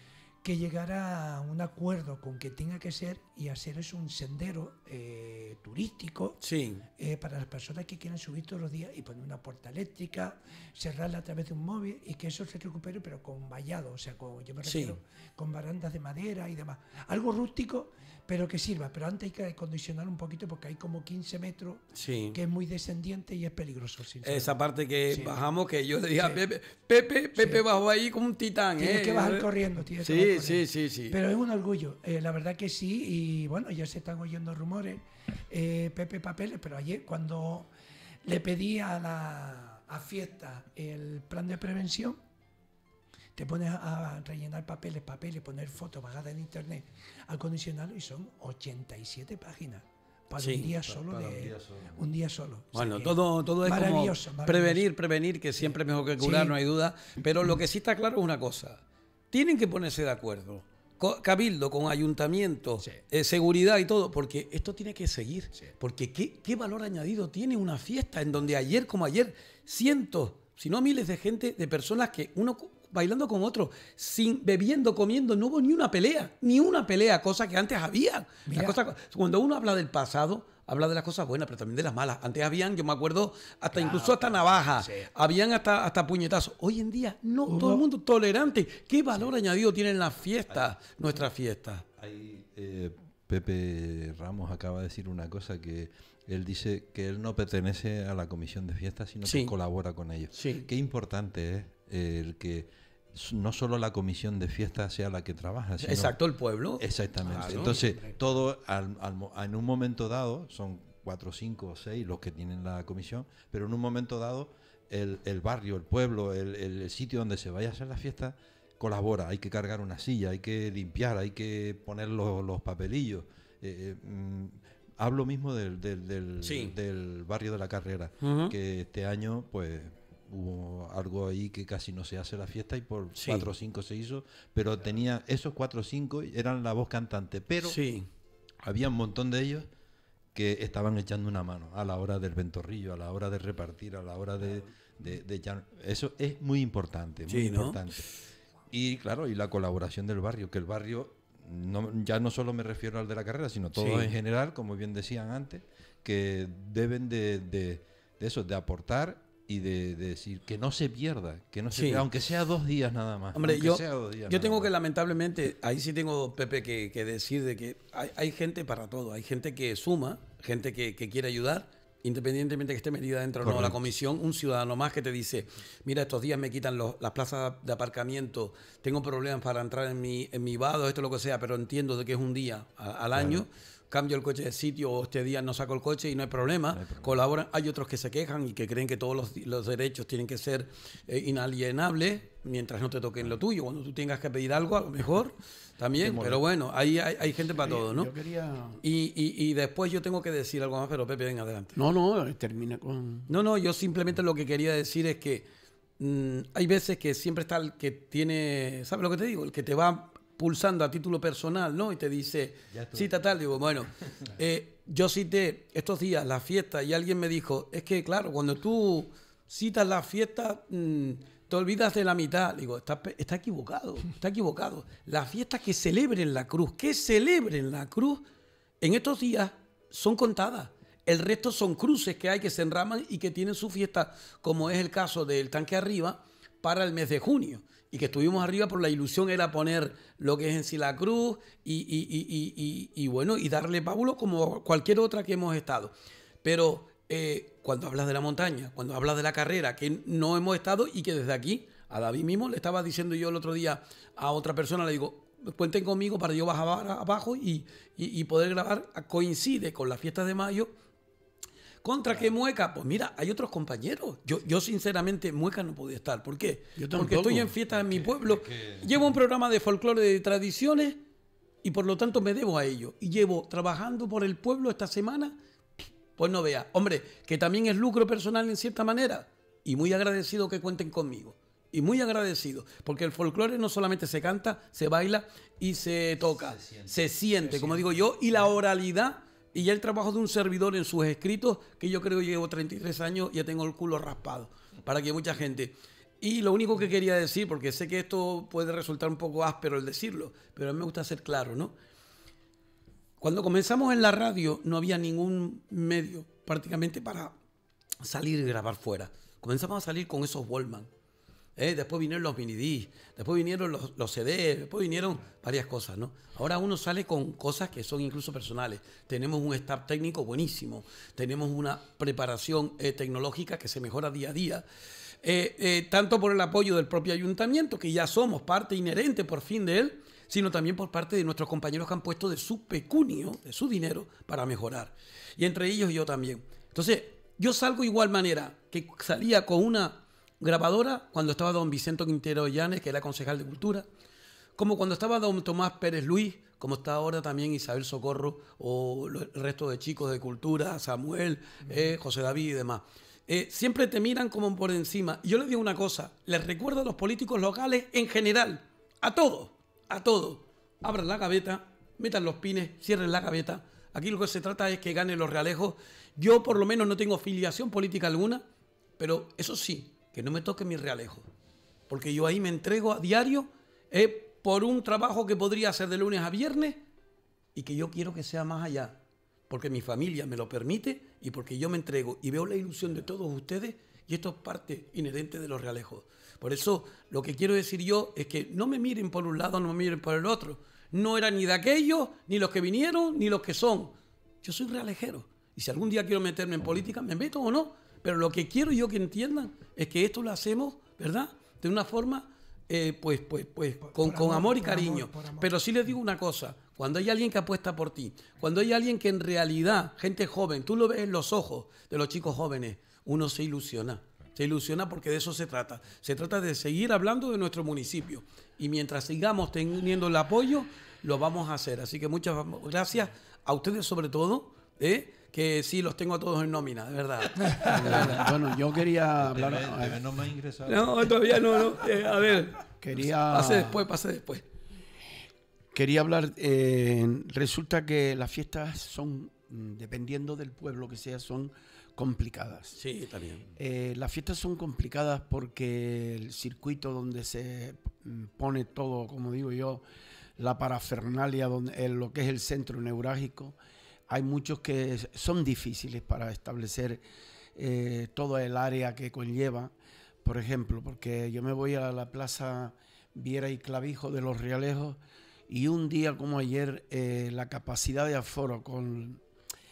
que llegara a un acuerdo con que tenga que ser y hacer eso un sendero eh, turístico eh, para las personas que quieran subir todos los días y poner una puerta eléctrica, cerrarla a través de un móvil y que eso se recupere pero con vallado, o sea, con, yo me refiero con barandas de madera y demás. Algo rústico pero que sirva. Pero antes hay que acondicionar un poquito porque hay como 15 metros que es muy descendiente y es peligroso. Esa parte que bajamos, que yo le dije a Pepe, Pepe, Pepe bajó ahí como un titán. Tienes ¿eh? que bajar corriendo. Tienes sí, que sí, sí, sí. Pero es un orgullo, eh, la verdad que sí. Y bueno, ya se están oyendo rumores. Eh, Pepe Papeles, pero ayer cuando le pedí a la a fiesta el plan de prevención, te pones a rellenar papeles, papeles, poner fotos bajadas en internet, acondicionarlo y son 87 páginas para un día solo de un día solo. Bueno, todo, todo es como prevenir, prevenir, que siempre es mejor que curar, no hay duda. Pero lo que sí está claro es una cosa: tienen que ponerse de acuerdo. Cabildo, con ayuntamiento, eh, seguridad y todo, porque esto tiene que seguir. Porque ¿qué, ¿qué valor añadido tiene una fiesta en donde ayer como ayer cientos, si no miles de gente, de personas que uno bailando con otro, sin bebiendo, comiendo, no hubo ni una pelea, ni una pelea, cosa que antes había. cuando uno habla del pasado, habla de las cosas buenas, pero también de las malas. Antes habían, yo me acuerdo, hasta incluso hasta navajas, habían hasta, hasta puñetazos. Hoy en día, no, todo el mundo tolerante. ¿Qué valor añadido tienen las fiestas, nuestras fiestas? Eh, Pepe Ramos acaba de decir una cosa que él dice que él no pertenece a la comisión de fiestas, sino que colabora con ellos. Sí. Qué importante es el que no solo la comisión de fiestas sea la que trabaja, sino Exacto, el pueblo. Exactamente. Entonces, todo en un momento dado, son cuatro, cinco o seis los que tienen la comisión, pero en un momento dado, el, barrio, el pueblo, el, sitio donde se vaya a hacer la fiesta, colabora. Hay que cargar una silla, hay que limpiar, hay que poner los, papelillos. Eh, eh, mm, hablo mismo del, del, barrio de la carrera, que este año, pues hubo algo ahí que casi no se hace la fiesta y por cuatro o cinco se hizo, pero tenía esos cuatro o cinco eran la voz cantante, pero había un montón de ellos que estaban echando una mano a la hora del ventorrillo, a la hora de repartir, a la hora de, echar... Eso es muy importante, muy importante. Y claro, y la colaboración del barrio, que el barrio, no, ya no solo me refiero al de la carrera, sino todo en general, como bien decían antes, que deben de, de eso, de aportar y de, decir que no se pierda, que no se aunque sea dos días nada más. Hombre, yo, yo tengo que lamentablemente, ahí sí tengo, Pepe, que, decir de que hay, gente para todo, hay gente que suma, gente que, quiere ayudar, independientemente que esté metida dentro o no la comisión, un ciudadano más que te dice, mira, estos días me quitan las plazas de aparcamiento, tengo problemas para entrar en mi, en mi vado, esto lo que sea, pero entiendo de que es un día al año cambio el coche de sitio o este día no saco el coche y no hay problema, colaboran. Hay otros que se quejan y que creen que todos los, derechos tienen que ser eh, inalienables mientras no te toquen lo tuyo. Cuando tú tengas que pedir algo, a lo mejor también. Pero bueno, ahí hay, gente para todo, ¿no? Y, después yo tengo que decir algo más, pero Pepe, venga adelante. No, no, termina con... No, no, yo simplemente lo que quería decir es que mm, hay veces que siempre está el que tiene, ¿sabes lo que te digo? El que te va pulsando a título personal, ¿no? Y te dice, cita tal, digo, bueno, eh, yo cité estos días la fiesta y alguien me dijo, es que claro, cuando tú citas la fiesta, mm, te olvidas de la mitad. Digo, está, está equivocado, está equivocado. Las fiestas que celebren la cruz, que celebren la cruz, en estos días son contadas. El resto son cruces que hay que se enraman y que tienen su fiesta, como es el caso del tanque arriba, para el mes de junio y que estuvimos arriba por la ilusión era poner lo que es en sí la cruz y, bueno, y darle pábulo como cualquier otra que hemos estado. Pero eh, cuando hablas de la montaña, cuando hablas de la carrera, que no hemos estado y que desde aquí, a David mismo, le estaba diciendo yo el otro día a otra persona, le digo, cuenten conmigo para yo bajar abajo y, poder grabar, coincide con las fiestas de mayo ¿Contra qué Mueca? Pues mira, hay otros compañeros. Yo, yo sinceramente, Mueca no podía estar. ¿Por qué? Porque estoy en fiestas en mi pueblo. Llevo un programa de folclore de tradiciones y por lo tanto me debo a ello. Y llevo trabajando por el pueblo esta semana, pues no vea. Hombre, que también es lucro personal en cierta manera. Y muy agradecido que cuenten conmigo. Y muy agradecido, porque el folclore no solamente se canta, se baila y se toca, se siente, como digo yo, y la oralidad y ya el trabajo de un servidor en sus escritos, que yo creo que llevo 33 años, ya tengo el culo raspado, para que mucha gente... Y lo único que quería decir, porque sé que esto puede resultar un poco áspero el decirlo, pero a mí me gusta ser claro, ¿no? Cuando comenzamos en la radio no había ningún medio prácticamente para salir y grabar fuera. Comenzamos a salir con esos Wallman ¿eh? Después vinieron los mini después vinieron los, los CD, después vinieron varias cosas, ¿no? Ahora uno sale con cosas que son incluso personales. Tenemos un staff técnico buenísimo, tenemos una preparación eh, tecnológica que se mejora día a día. Eh, tanto por el apoyo del propio ayuntamiento, que ya somos parte inherente por fin de él, sino también por parte de nuestros compañeros que han puesto de su pecunio, de su dinero, para mejorar. Y entre ellos yo también. Entonces, yo salgo igual manera que salía con una grabadora cuando estaba don Vicente Quintero Llanes, que era concejal de Cultura, como cuando estaba don Tomás Pérez Luis, como está ahora también Isabel Socorro o el resto de chicos de Cultura, Samuel, eh, José David y demás. Eh, siempre te miran como por encima. Yo les digo una cosa, les recuerdo a los políticos locales en general, a todos, a todos. Abran la gaveta, metan los pines, cierren la gaveta. Aquí lo que se trata es que ganen los realejos. Yo por lo menos no tengo filiación política alguna, pero eso sí, que no me toque mi realejo. Porque yo ahí me entrego a diario eh, por un trabajo que podría hacer de lunes a viernes y que yo quiero que sea más allá. Porque mi familia me lo permite y porque yo me entrego y veo la ilusión de todos ustedes y esto es parte inherente de los realejos. Por eso lo que quiero decir yo es que no me miren por un lado, no me miren por el otro. No era ni de aquellos, ni los que vinieron, ni los que son. Yo soy realejero Y si algún día quiero meterme en política, me meto o no. Pero lo que quiero yo que entiendan es que esto lo hacemos, ¿verdad? De una forma, eh, pues, pues, pues, con, amor, y cariño. Pero sí les digo una cosa, cuando hay alguien que apuesta por ti, cuando hay alguien que en realidad, gente joven, tú lo ves en los ojos de los chicos jóvenes, uno se ilusiona. Se ilusiona porque de eso se trata. Se trata de seguir hablando de nuestro municipio. Y mientras sigamos teniendo el apoyo, lo vamos a hacer. Así que muchas gracias a ustedes sobre todo, ¿eh? Que sí los tengo a todos en nómina, de verdad. bueno, yo quería hablar... no me ingresado. No, todavía no, no. Eh, a ver. Quería... Pase después, pase después. Quería hablar, eh, resulta que las fiestas son, mm, dependiendo del pueblo que sea, son complicadas. Sí, también. Eh, las fiestas son complicadas porque el circuito donde se mm, pone todo, como digo yo, la parafernalia, donde, lo que es el centro neurálgico, hay muchos que son difíciles para establecer eh, todo el área que conlleva. Por ejemplo, porque yo me voy a la plaza Viera y Clavijo de los Realejos y un día como ayer eh, la capacidad de aforo con